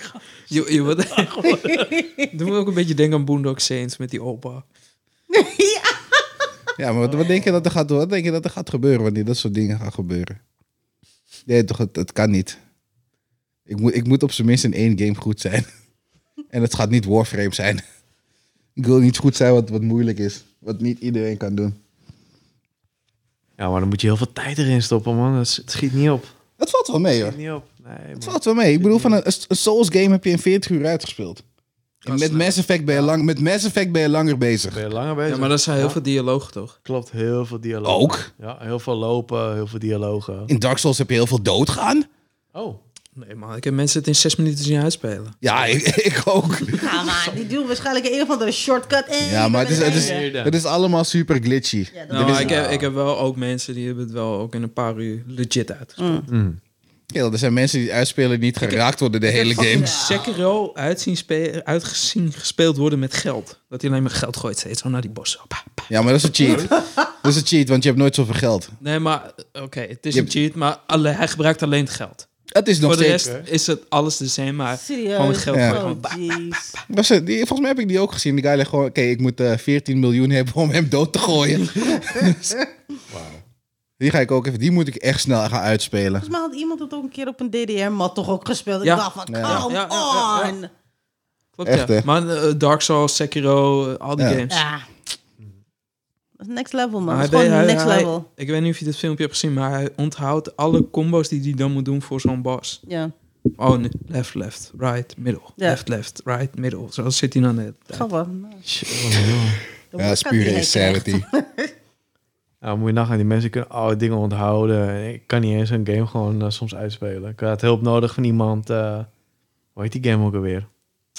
Je, je wordt... Doe me ook een beetje denken aan Boondock Saints met die opa. Ja, maar wat, wat denk je dat er gaat, wat denk je dat er gaat gebeuren wanneer dat soort dingen gaan gebeuren? Nee, toch, het, het kan niet. Ik moet, ik moet op zijn minst in één game goed zijn. En het gaat niet Warframe zijn. Ik wil niet goed zijn wat, wat moeilijk is. Wat niet iedereen kan doen. ja, maar dan moet je heel veel tijd erin stoppen, man. Het s- het schiet niet op. Het Dat valt wel mee, hoor. schiet niet op. Nee, Het man. valt wel mee. Ik bedoel, van een, een Souls game heb je in 40 uur uitgespeeld. En met Mass, Effect ben je lang, met Mass Effect ben je langer bezig. Ben je langer bezig? Ja, maar dat zijn heel Ja. veel dialoog toch? Klopt, heel veel dialogen. Ook. Ja, heel veel lopen, heel veel dialogen. In Dark Souls heb je heel veel doodgaan. Oh, Nee man, ik heb mensen het in zes minuten zien uitspelen. Ja, ik, ik ook. Ja, maar die doen waarschijnlijk een of andere shortcut. En Ja, maar het is, het is, het is allemaal super glitchy. Ja, dat Nou, is- ik, heb, ik heb wel ook mensen die hebben het wel ook in een paar uur legit uit. Mm. Kerel, er zijn mensen die het uitspelen die niet geraakt worden de hele game. Fucking Sekiro uitzien spe- uitgezien gespeeld worden met geld. Dat hij alleen maar geld gooit steeds zo naar die bossen. Pa, pa. Ja, maar dat is een cheat. Dat is een cheat, want je hebt nooit zoveel geld. Nee, maar oké, het is Je een cheat, maar alle, hij gebruikt alleen het geld. Het is nog Voor de steeds... rest is het alles de same, maar Serieus? gewoon het geld. Ja. gooit. Oh, Gewoon pa, jeez. Was het- die, volgens mij heb ik die ook gezien. Die guy legt gewoon... Oké, ik moet eh, 14 miljoen hebben om hem dood te gooien. Dus- Die ga ik ook even... Die moet ik echt snel gaan uitspelen. Volgens mij had iemand het ook een keer op een DDR-mat toch ook gespeeld. Ik Ja. dacht van, Ja. come Ja, ja, ja, ja. on! Ja, Klopt, Echt, ja. hè? Maar eh, Dark Souls, Sekiro, eh, al die Ja. games. Dat is next level, man. Maar Dat hij is gewoon weet- hij- next hij- level. ik weet niet of je dit filmpje hebt gezien, maar hij onthoudt alle combo's die hij dan moet doen voor zo'n boss. Ja, Oh, nee. left, left, right, middle. Ja. Left, left, right, middle. Zo zit hij dan net. grappig. Ja, dat is pure insanity. Ja, dan Nou, moet je nagaan, die mensen kunnen oude dingen onthouden. Ik kan niet eens een game gewoon eh, soms uitspelen. Ik had hulp nodig van iemand. eh hoe heet die game ook alweer?